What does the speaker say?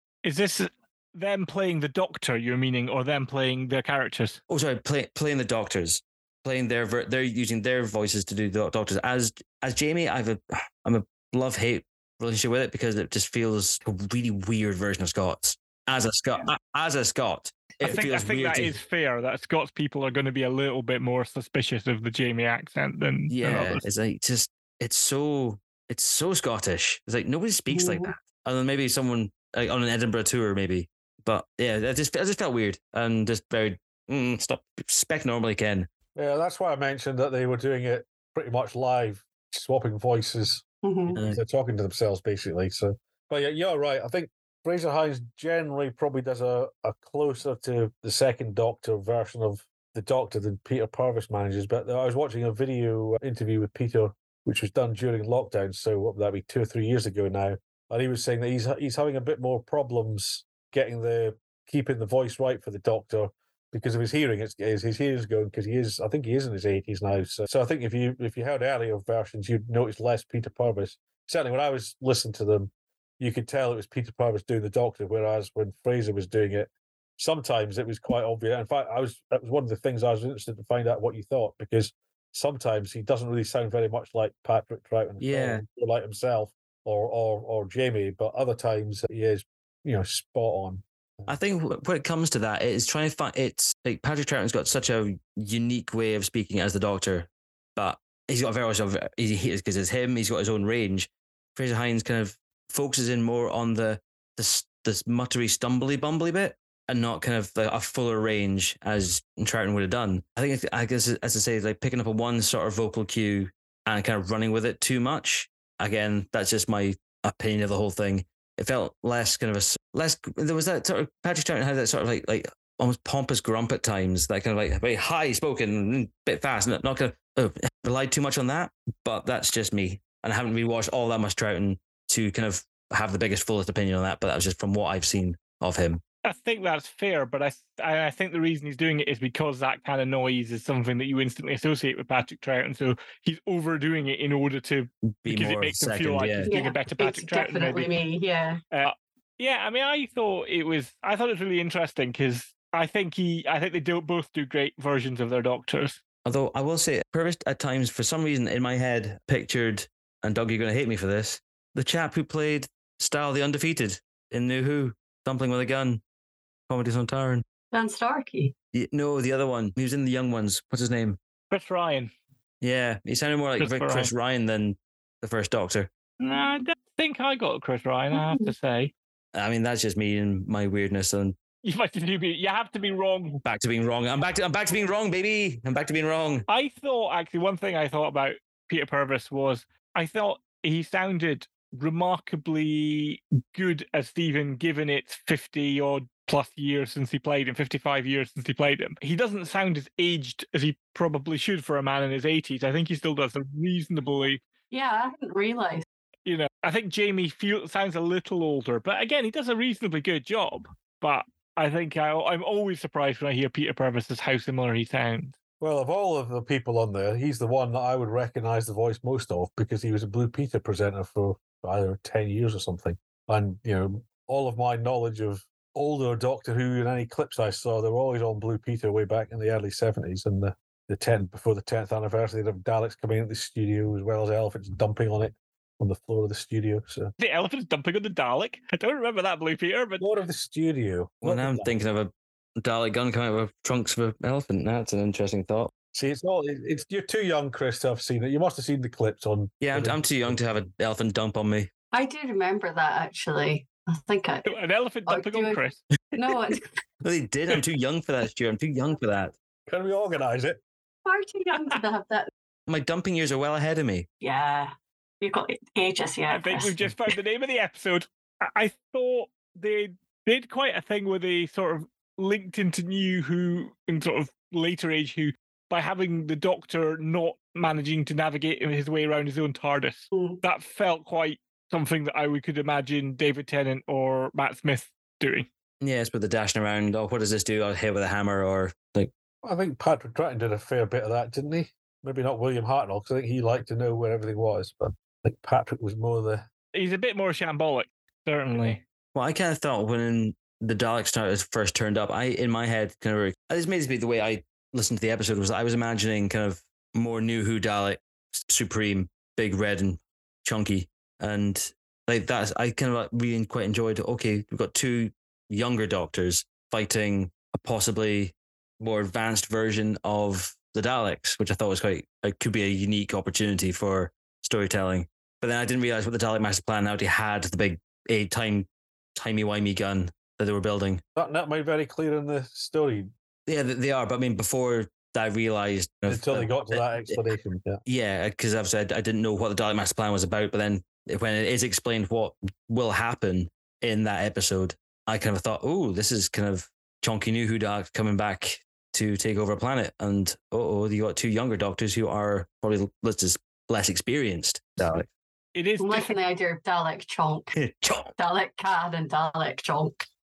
Is this them playing the Doctor, you're meaning, or them playing their characters? Oh, sorry, play, playing the doctors. playing their ver- they're using their voices to do the doctors. As as Jamie, I've a I'm a love hate relationship with it because it just feels a really weird version of Scott's. As a Scott, as a Scott, it I think, I think that to- is fair. That Scots people are going to be a little bit more suspicious of the Jamie accent than, than yeah, others. it's like just it's so it's so Scottish. It's like nobody speaks like Mhm. that. And then maybe someone like, on an Edinburgh tour, maybe. But yeah, it just I just felt weird and just very mm, stop spec normally Ken. Yeah, that's why I mentioned that they were doing it pretty much live, swapping voices. Mhm. Uh, They're talking to themselves basically. So, but yeah, you're right. I think Frazer Hines generally probably does a, a closer to the second Doctor version of the Doctor than Peter Purves manages. But I was watching a video interview with Peter, which was done during lockdown. So what would that be two or three years ago now? And he was saying that he's he's having a bit more problems getting the keeping the voice right for the Doctor because of his hearing. It's, his his hearing's going because he is I think he is in his eighties now. So so I think if you if you heard earlier versions, you'd notice less Peter Purves. Certainly when I was listening to them, you could tell it was Peter Purves doing the Doctor, whereas when Frazer was doing it, sometimes it was quite obvious. In fact, I was that was one of the things I was interested to find out what you thought because sometimes he doesn't really sound very much like Patrick Troughton, Yeah. or like himself or or or Jamie, but other times he is you know spot on. I think when it comes to that, it's trying to find it's like Patrick Troughton's got such a unique way of speaking as the Doctor, but he's got a very sort of easy because it's him. He's got his own range. Frazer Hines kind of focuses in more on the this this muttery, stumbly, bumbly bit, and not kind of the, a fuller range as Troughton would have done. I think, I guess, as I say, like picking up a one sort of vocal cue and kind of running with it too much. Again, that's just my opinion of the whole thing. It felt less kind of a less. There was that sort of Patrick Troughton had that sort of like like almost pompous grump at times, that kind of like very high spoken, and bit fast, not, not kind of oh, relied too much on that. But that's just me, and I haven't rewatched all that much Troughton to kind of have the biggest fullest opinion on that. But that was just from what I've seen of him. I think that's fair, but I, I I think the reason he's doing it is because that kind of noise is something that you instantly associate with Patrick Troughton. So he's overdoing it in order to Be because it makes him second, feel like yeah. he's doing Yeah, a better It's Patrick Troughton. definitely Maybe. me. Yeah. Uh, yeah, I mean, I thought it was. I thought it was really interesting because I think he, I think they do both do great versions of their doctors. Although I will say, Purves at times, for some reason, in my head, pictured, and Doug, you're going to hate me for this, the chap who played Staal the Undefeated in New Who, Dumpling with a Gun, Comedies on Tyrant. Dan Starkey. Y- No, the other one. He was in the Young Ones. What's his name? Chris Ryan. Yeah, he sounded more like Christopher Chris Ryan than the first Doctor. No, I don't think I got Chris Ryan. I have to hmm. say, I mean, that's just me and my weirdness. And you might have to be. You have to be wrong. back to being wrong. I'm back to I'm back to being wrong, baby. I'm back to being wrong. I thought actually one thing I thought about Peter Purves was I thought he sounded remarkably good as Stephen, given it's fifty odd plus years since he played him, fifty five years since he played him. He doesn't sound as aged as he probably should for a man in his eighties. I think he still does a reasonably. Yeah, I didn't realize. You know, I think Jamie feel, sounds a little older, but again, he does a reasonably good job. But I think I, I'm always surprised when I hear Peter Purves as how similar he sounds. Well, of all of the people on there, he's the one that I would recognize the voice most of because he was a Blue Peter presenter for know, 10 years or something. And, you know, all of my knowledge of older Doctor Who and any clips I saw, they were always on Blue Peter way back in the early 70s and the, the 10 before the 10th anniversary of Daleks coming into the studio as well as elephants dumping on it on the floor of the studio. So, The elephant's dumping on the Dalek. I don't remember that, Blue Peter, but floor of the studio. Well, now I'm Daleks. thinking of a Dalek gun coming out with trunks of an elephant. That's an interesting thought. See, it's all, it- it's, you're too young, Chris, to have seen it. You must have seen the clips on. Yeah, I'm, I'm too young to have an elephant dump on me. I do remember that actually. I think I an elephant dumping on Chris. no, it's No, they did. I'm too young for that, Stuart. I'm too young for that. Can we organise it? far too young to have that. My dumping years are well ahead of me. Yeah, you've got ages I yet. think we've just found the name of the episode. I, I thought they did quite a thing where they sort of linked into New Who and sort of later age Who by having the Doctor not managing to navigate his way around his own TARDIS. Mm. That felt quite something that I would could imagine David Tennant or Matt Smith doing. Yes, but the dashing around. Oh, what does this do? I'll hit with a hammer or like. I think Patrick Troughton did a fair bit of that, didn't he? Maybe not William Hartnell, because I think he liked to know where everything was. But I think Patrick was more the. He's a bit more shambolic, certainly. Well, I kind of thought when the Dalek started first turned up, I in my head kind of uh, this may just be the way I listened to the episode was I was imagining kind of more new Who Dalek, supreme, big, red, and chunky, and like that's I kind of like really quite enjoyed. Okay, we've got two younger doctors fighting a possibly more advanced version of the Daleks, which I thought was quite it could be a unique opportunity for storytelling. But then I didn't realize what the Dalek Master Plan already had the big eight time timey wimey gun that they were building. That that made very clear in the story Yeah, they are. But I mean, before I realized until they got to uh, that uh, explanation. Yeah. Yeah, because I've said I didn't know what the Dalek Master Plan was about, but then when it is explained what will happen in that episode, I kind of thought, oh, this is kind of chunky new Who Dalek coming back to take over a planet, and oh, you got two younger doctors who are probably let's just less experienced Dalek. It is I'm liking the idea of Dalek Chonk. Chonk. Dalek Cad and Dalek Chonk.